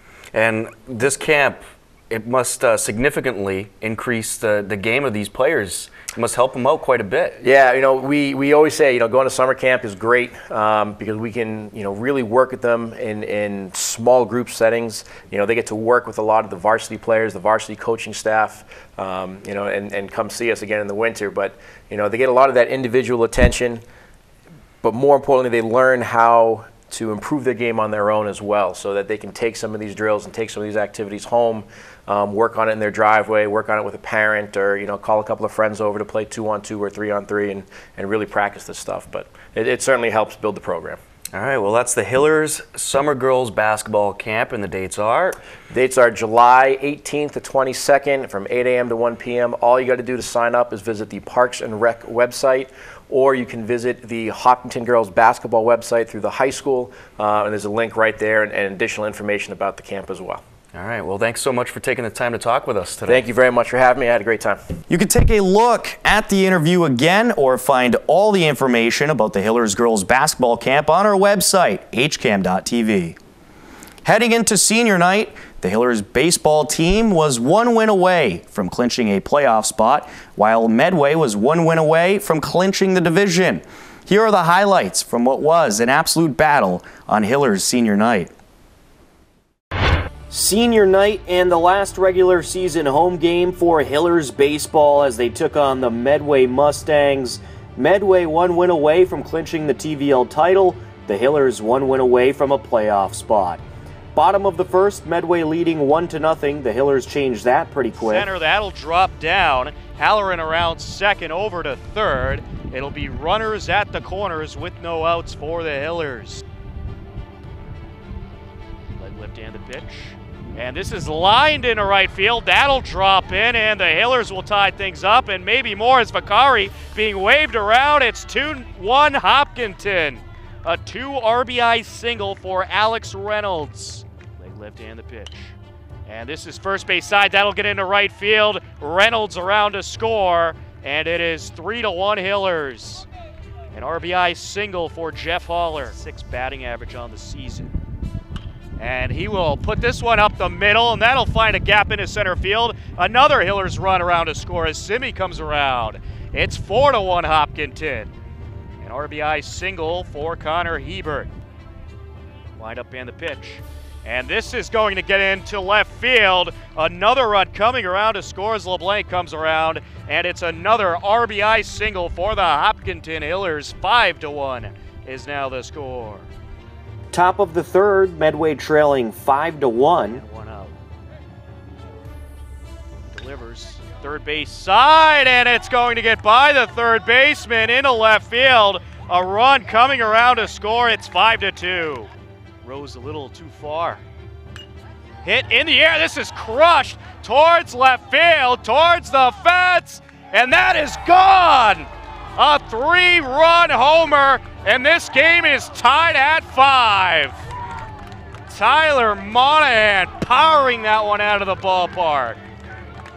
And this camp, it must uh, significantly increase the, the game of these players. It must help them out quite a bit. Yeah, you know, we, we always say, you know, going to summer camp is great um, because we can, you know, really work with them in, in small group settings. You know, they get to work with a lot of the varsity players, the varsity coaching staff, um, you know, and, and come see us again in the winter. But, you know, they get a lot of that individual attention. But more importantly, they learn how to improve their game on their own as well so that they can take some of these drills and take some of these activities home um, work on it in their driveway, work on it with a parent, or you know, call a couple of friends over to play two on two or three on three, and, and really practice this stuff. But it, it certainly helps build the program. All right, well, that's the Hillers Summer Girls Basketball Camp, and the dates are? Dates are July 18th to 22nd from 8 a.m. to 1 p.m. All you got to do to sign up is visit the Parks and Rec website, or you can visit the Hopkinton Girls Basketball website through the high school, uh, and there's a link right there and, and additional information about the camp as well. All right. Well, thanks so much for taking the time to talk with us today. Thank you very much for having me. I had a great time. You can take a look at the interview again or find all the information about the Hillers Girls Basketball Camp on our website, hcam.tv. Heading into senior night, the Hillers baseball team was one win away from clinching a playoff spot, while Medway was one win away from clinching the division. Here are the highlights from what was an absolute battle on Hillers senior night. Senior night and the last regular season home game for Hillers baseball as they took on the Medway Mustangs. Medway one win away from clinching the TVL title. The Hillers one win away from a playoff spot. Bottom of the first, Medway leading one to nothing. The Hillers change that pretty quick. Center, that'll drop down. Halloran around second over to third. It'll be runners at the corners with no outs for the Hillers. Led left and the pitch. And this is lined into right field. That'll drop in, and the Hillers will tie things up, and maybe more as Vakari being waved around. It's 2 1 Hopkinton. A two RBI single for Alex Reynolds. Left hand the pitch. And this is first base side. That'll get into right field. Reynolds around to score, and it is 3 to 1 Hillers. An RBI single for Jeff Haller. Six batting average on the season. And he will put this one up the middle, and that'll find a gap into center field. Another Hillers run around to score as Simi comes around. It's 4 to 1 Hopkinton. An RBI single for Connor Hebert. Wind up and the pitch. And this is going to get into left field. Another run coming around to score as LeBlanc comes around. And it's another RBI single for the Hopkinton Hillers. 5 to 1 is now the score. Top of the third, Medway trailing 5 to 1. And One out. Delivers third base side, and it's going to get by the third baseman into left field. A run coming around to score. It's 5 to 2. Rose a little too far. Hit in the air. This is crushed towards left field, towards the fence, and that is gone. a three run homer, and this game is tied at five. Tyler Monahan powering that one out of the ballpark.